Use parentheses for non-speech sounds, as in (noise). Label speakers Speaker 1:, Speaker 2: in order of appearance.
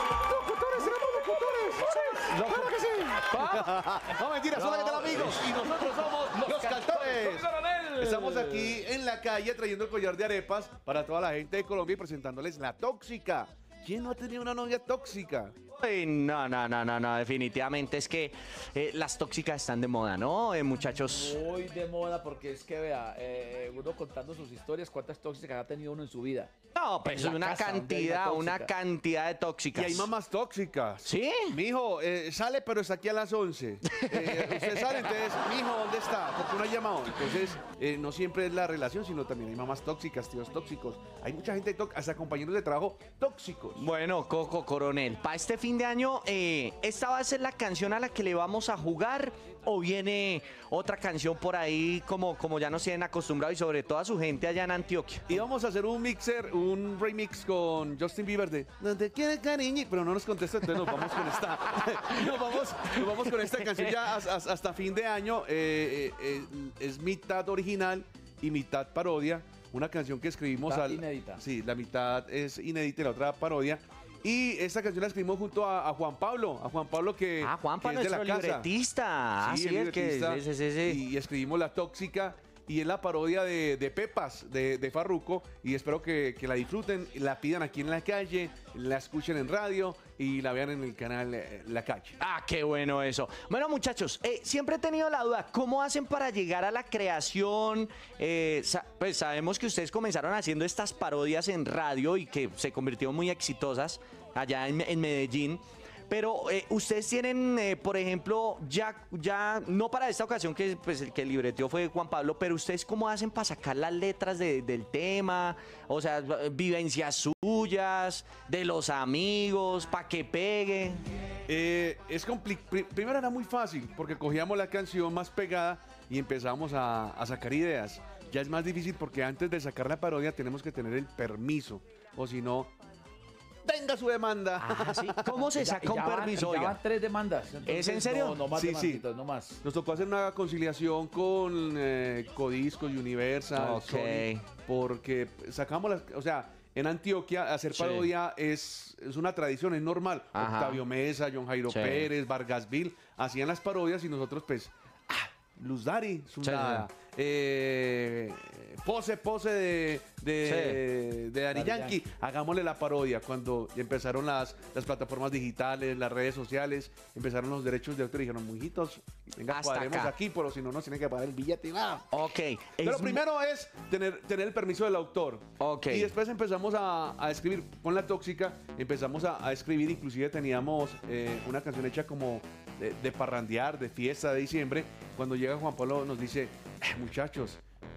Speaker 1: ¡Locutores, seremos locutores! ¡Claro que sí! No, mentira, son tal amigos. Y nosotros somos los cantores. Estamos aquí en la calle trayendo el collar de arepas para toda la gente de Colombia y presentándoles la tóxica. ¿Quién no ha tenido una novia tóxica?
Speaker 2: No, no, no, no, no, definitivamente es que eh, las tóxicas están de moda, ¿no, eh, muchachos?
Speaker 3: Muy de moda porque es que vea, eh, uno contando sus historias, cuántas tóxicas ha tenido uno en su vida.
Speaker 2: No, pues una
Speaker 3: casa,
Speaker 2: cantidad,
Speaker 3: una
Speaker 2: cantidad de tóxicas.
Speaker 1: Y hay mamás tóxicas.
Speaker 2: ¿Sí?
Speaker 1: Mijo, eh, sale, pero está aquí a las 11. Eh, usted sale, entonces, mijo, ¿dónde está? Porque no ha llamado. Entonces, eh, no siempre es la relación, sino también hay mamás tóxicas, tíos tóxicos. Hay mucha gente, hasta compañeros de trabajo tóxicos.
Speaker 2: Bueno, Coco Coronel, para este fin de año, eh, ¿esta va a ser la canción a la que le vamos a jugar? ¿O viene otra canción por ahí como, como ya nos tienen acostumbrados y sobre todo a su gente allá en Antioquia?
Speaker 1: Y vamos a hacer un mixer, un remix con Justin Bieber de te quiere cariño, pero no nos contesta, entonces nos vamos con esta. (laughs) nos, vamos, nos vamos con esta canción ya as- as- hasta, fin de año. Eh, eh, eh, es mitad original y mitad parodia. Una canción que escribimos
Speaker 3: Mitad
Speaker 1: al.
Speaker 3: inédita.
Speaker 1: Sí, la mitad es inédita y la otra parodia. Y esta canción la escribimos junto a, a Juan Pablo, a Juan Pablo que,
Speaker 2: Ah,
Speaker 1: es de la casa.
Speaker 2: libretista. Sí,
Speaker 1: el
Speaker 2: el que...
Speaker 1: libretista.
Speaker 2: sí, sí, sí.
Speaker 1: Y, y escribimos La Tóxica y es la parodia de, Pepas, de, Farruco. Y espero que, la disfruten, la pidan aquí en la calle, la escuchen en radio y la vean en el canal eh, La Calle.
Speaker 2: Ah, qué bueno eso. Bueno, muchachos, eh, siempre he tenido la duda, ¿cómo hacen para llegar a la creación? Eh, pues sabemos que ustedes comenzaron haciendo estas parodias en radio y que se convirtieron muy exitosas allá en Medellín. Pero eh, ustedes tienen, eh, por ejemplo, ya, ya, no para esta ocasión que pues, el que libreteó fue Juan Pablo, pero ustedes cómo hacen para sacar las letras de- del tema, o sea, vivencias suyas, de los amigos, para que pegue.
Speaker 1: Eh, es primero era muy fácil porque cogíamos la canción más pegada y empezamos a, a sacar ideas. Ya es más difícil porque antes de sacar la parodia tenemos que tener el permiso o si no, tenga su demanda.
Speaker 2: Ah, sí. ¿Cómo (laughs) se saca un
Speaker 3: van-
Speaker 2: permiso?
Speaker 3: Ya van tres demandas. entonces,
Speaker 2: en serio?
Speaker 3: No, no más
Speaker 1: Sí, sí.
Speaker 3: no más.
Speaker 1: Nos tocó hacer una conciliación con eh, Codisco, Universal,
Speaker 2: Ok.
Speaker 1: Sony, porque sacamos las, o sea, en Antioquia hacer
Speaker 2: Sí.
Speaker 1: parodia es, es una tradición, es normal.
Speaker 2: Ajá.
Speaker 1: Octavio Mesa, John Jairo. Pérez, Vargas Bill hacían las parodias y nosotros pues Luz Dari, Sundada,
Speaker 2: Sí,
Speaker 1: eh, pose, pose de, de, Daddy Yankee, hagámosle la parodia. Cuando empezaron las, las plataformas digitales, las redes sociales, empezaron los derechos de autor y dijeron, mujitos, venga,
Speaker 2: Hasta
Speaker 1: cuadremos
Speaker 2: acá.
Speaker 1: aquí, pero si no nos tienen que pagar el billete y nada.
Speaker 2: Ok.
Speaker 1: Pero
Speaker 2: es-
Speaker 1: primero es tener, tener el permiso del autor.
Speaker 2: Ok.
Speaker 1: Y después empezamos a, a escribir con la tóxica, empezamos a, a escribir, inclusive teníamos eh, una canción hecha como de, de parrandear, de fiesta de diciembre. Cuando llega Juan Pablo nos dice, "Eh, muchachos,